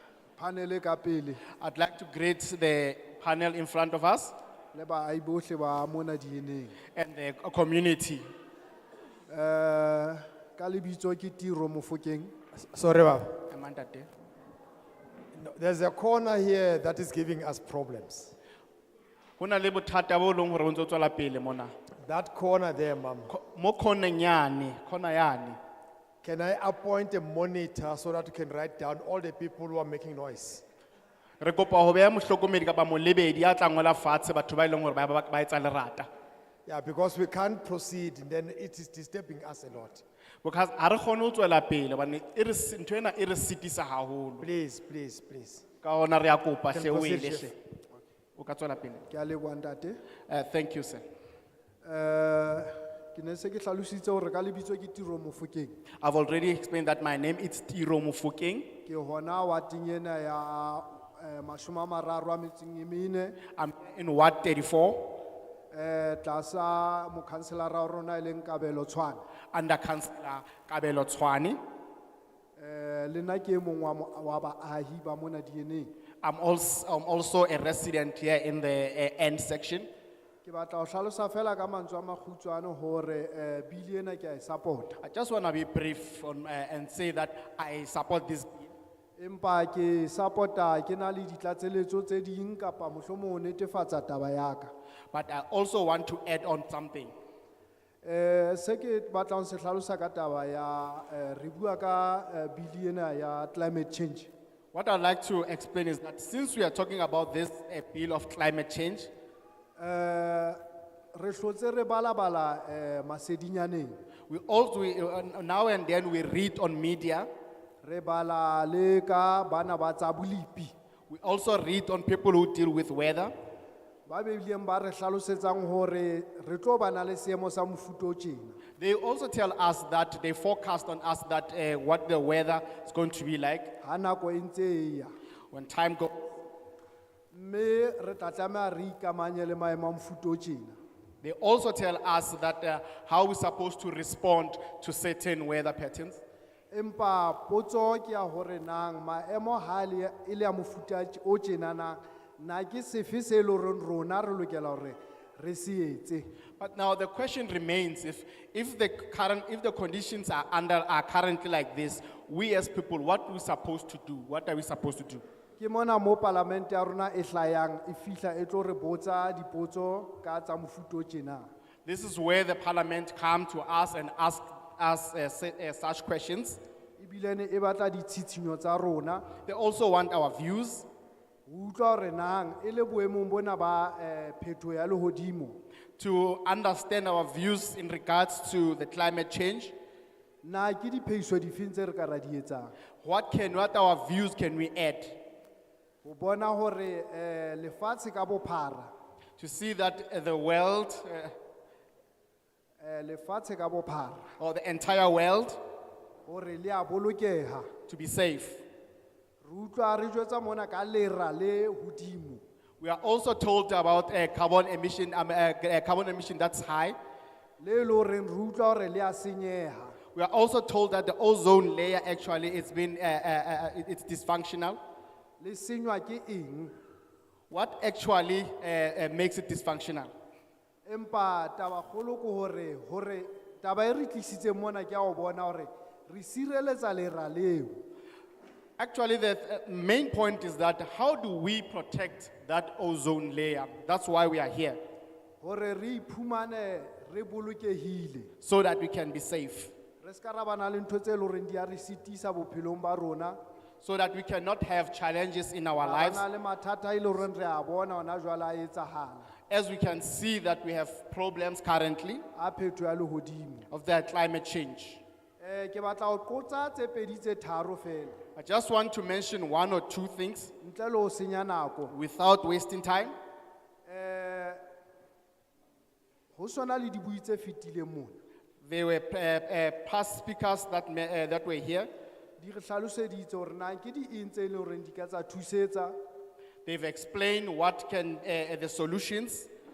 panele kapele, I'd like to greet the panel in front of us le ba aibotle ba mona dieneng. and the community. Eh ka lebitso ke Tiro Mofokeng. Sorry, Baba. Amandate. No, There's a corner here that is giving us problems. Hona le bothata bo leng hore bo ntso tswela pele mona. That corner there, Mama. Co- Mo khoneng yane, khona yane. Can I appoint a monitor so that you can write down all the people who are making noise? Re kopa ho beha mohlokomedi kapa molebedi ya tla ngola fatshe batho ba eleng hore ba ba ba etsa lerata. Yeah, because we can't proceed, then it is disturbing us a lot. Because ha re kgone ho tswela pele hobane e re si- ntho ena e re sitisa haholo. Please, please, please. Ka hona re ya kopa hle Can o proceed, ele Chief. hle. O ka tswela pele. Ki alebo andate. Uh, thank you, sir. Eh ki ne se ki tlalusitse hore ka lebitso ke Tiro Mofokeng. I've already explained that my name is Tiro Mufokeng. Ki hona wating ena ya eh mashome a mararo a metso e mene. I'm in Ward thirty-four, Eh tlasa mokanselara wa rona e leng Kabelo Tshwane. under councillor Kabelo Twani. Eh le nna ke e mong wa mo- wa baahi ba mona dieneng. I'm also, I'm also a resident here in the uh, end section. Ki batla ho hlalosa fela ka mantswe a makgutshwane hore eh bili ena ke a e support. I just want to be brief on, uh, and say that I support this. bill. Empa ke supporta ke na le ditlatseletso tse ding kapa mohlomong ho netefatsa taba ya ka. But I also want to add on something. Eh se ke batla ho se hlalosa ka taba ya eh re bua ka eh, bili ena ya climate change. What I'd like to explain is that since we are talking about this uh, bill of climate change, Eh re hlotse re balabala eh masedinyaneng. we also, we, uh, now and then we read on media, Re bala le ka bana ba tsa bolipi. we also read on people who deal with weather. Ba bileng ba re hlalosetsang hore re tlo bana le seemo sa mofuta o tjena. They also tell us that they forecast on us that uh, what the weather is going to be like ha nako e ntse e ya when time goes. mme re tla tlameha re ikamanye le maemo a mofuta o tjena They also tell us that uh, how we're supposed to respond to certain weather patterns. empa potso ke ya hore nang maemo ha le- e le ya mofuta tj- o tjena na na ke sefe se e le horeng rona re lokela hore re se etse But now the question remains if, if, the current, if the conditions are, under, are currently like this, we as people, what are we supposed to do? What are we supposed to do? ke mona mo palamente ya rona e hlayang e fihla e tlo re botsa dipotso ka tsa mofuta o tjena This is where the parliament come to us and ask us uh, se- uh, such questions. ebile ne e batla ditshitshinyo tsa rona They also want our views. ho utlwa hore nang e le boemong bona ba um phetho ya lehodimo to understand our views in regards to the climate change. na ke diphehiso difeng tse re ka ra di etsang What can, what our views can we add ho bona hore eh lefatshe ka bophara to see that uh, the world uh, eh lefatshe ka bophara or the entire world hore le a bolokeha to be safe? re utlwa re jwetsa mona ka lera le hodimo We are also told about uh, carbon emission, um, uh, uh, carbon emission that's high. le le hore re utlwa hore le a senyeha We are also told that the ozone layer actually it's been uh, uh, uh, it- it's dysfunctional. le senywa ke eng What actually uh, uh, makes it dysfunctional? empa taba kgolo ke hore hore taba e re tlisitseng mona ke ya ho bona hore re sireletsa lera leo Actually, the uh, main point is that how do we protect that ozone layer? That's why we are here. hore re iphumane re bolokehile so that we can be safe, re ska ra bana le ntho tse leng hore di a re sitisa bophelong ba rona so that we cannot have challenges in our lives, Bana le mathata e leng hore re a bona ona jwale a etsahala as we can see that we have problems currently a phetho ya lehodimo of the climate change. Eh, ke batla ho qotsa tse pedi tse tharo fela I just want to mention one or two things ntle le ho senya nako without wasting time. ho swana le dibui tse fetileng mona There were uh, uh, past speakers that, ma- uh, that were here. di re hlaloseditse hore na ke di eng tse e leng horeng di ka tsa thusetsa They've explained what can uh, uh, the solutions